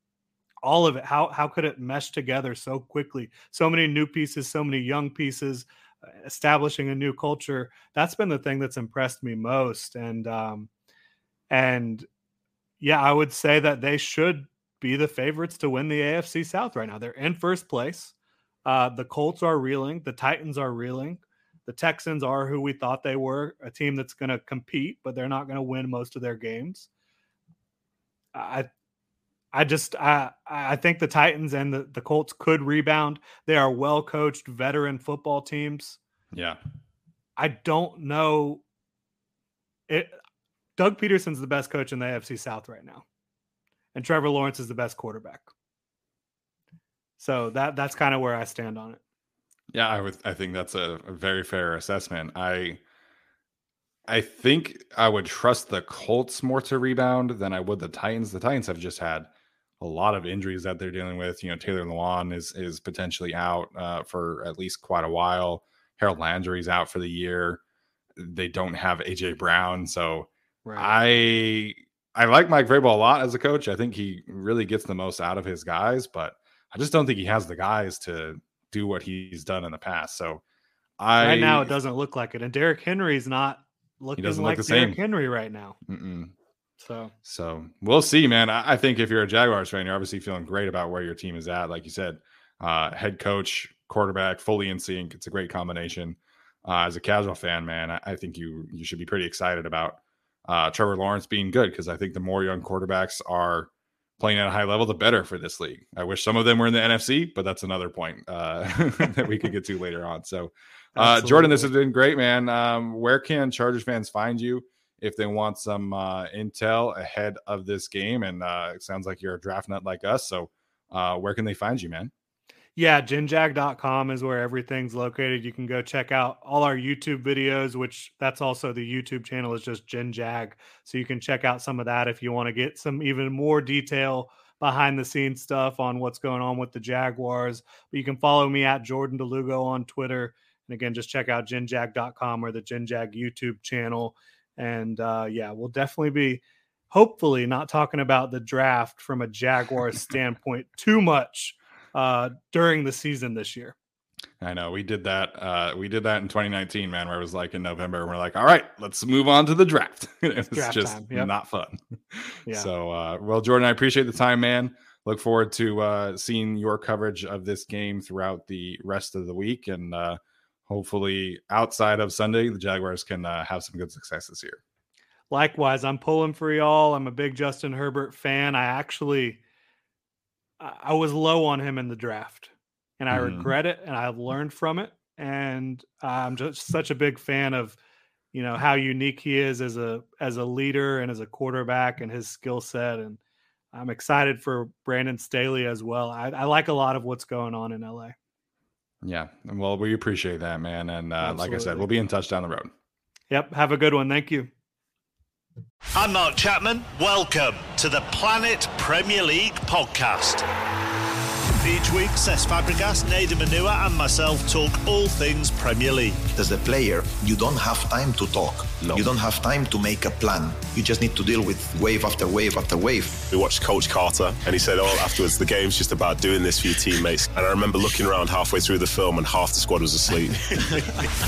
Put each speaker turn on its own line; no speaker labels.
all of it, how how could it mesh together so quickly? So many new pieces, so many young pieces, establishing a new culture. That's been the thing that's impressed me most. And um, and yeah, I would say that they should be the favorites to win the AFC South right now. They're in first place. Uh, the Colts are reeling. The Titans are reeling. The Texans are who we thought they were, a team that's going to compete, but they're not going to win most of their games. I, I just I I think the Titans and the, the Colts could rebound. They are well coached veteran football teams.
Yeah.
I don't know. It. Doug Pederson's the best coach in the AFC South right now, and Trevor Lawrence is the best quarterback. So that that's kind of where I stand on it.
Yeah, I would. I think that's a, a very fair assessment. I, I think I would trust the Colts more to rebound than I would the Titans. The Titans have just had a lot of injuries that they're dealing with. You know, Taylor Lewan is is potentially out uh, for at least quite a while. Harold Landry's out for the year. They don't have AJ Brown, so I I like Mike Vrabel a lot as a coach. I think he really gets the most out of his guys, but I just don't think he has the guys to do what he's done in the past. So I
right now it doesn't look like it, and Derrick Henry's not looking
doesn't look
like
the
Derrick
same.
Henry right now.
Mm-mm.
So
So we'll see, man. I, I think if you're a Jaguars fan, you're obviously feeling great about where your team is at. Like you said, uh, head coach, quarterback, fully in sync. It's a great combination. Uh, as a casual fan, man, I, I think you you should be pretty excited about uh, Trevor Lawrence being good because I think the more young quarterbacks are playing at a high level, the better for this league. I wish some of them were in the NFC, but that's another point uh, that we could get to later on. So, uh, Jordan, this has been great, man. Um, where can Chargers fans find you if they want some uh, intel ahead of this game? And uh, it sounds like you're a draft nut like us. So, uh, where can they find you, man?
Yeah, ginjag.com is where everything's located. You can go check out all our YouTube videos, which that's also the YouTube channel is just ginjag. So you can check out some of that if you want to get some even more detail behind the scenes stuff on what's going on with the Jaguars. But you can follow me at Jordan DeLugo on Twitter. And again, just check out ginjag.com or the Ginjag YouTube channel. And uh, yeah, we'll definitely be hopefully not talking about the draft from a Jaguars standpoint too much uh, during the season this year.
I know we did that. Uh, we did that in 2019, man, where it was like in November, and we're like, all right, let's move on to the draft. it's
Draft
just
yep.
not fun.
Yeah.
So, uh, well, Jordan, I appreciate the time, man. Look forward to uh, seeing your coverage of this game throughout the rest of the week, and uh, hopefully, outside of Sunday, the Jaguars can uh, have some good success this year.
Likewise, I'm pulling for y'all. I'm a big Justin Herbert fan. I actually I was low on him in the draft, and I
Mhm.
regret it, and I've learned from it. And I'm just such a big fan of, you know, how unique he is as a as a leader and as a quarterback and his skill set. And I'm excited for Brandon Staley as well. I, I like a lot of what's going on in LA.
Yeah, well, we appreciate that, man. And uh, like I said, we'll be in touch down the road.
Yep. Have a good one. Thank you.
I'm Mark Chapman. Welcome to the Planet Premier League podcast. Each week, Cesc Fabregas, Nedum Onuoha, and myself talk all things Premier League.
As a player, you don't have time to talk. You don't have time to make a plan. You just need to deal with wave after wave after wave.
We watched Coach Carter, and he said, "Oh, afterwards, the game's just about doing this for your teammates." And I remember looking around halfway through the film, and half the squad was asleep.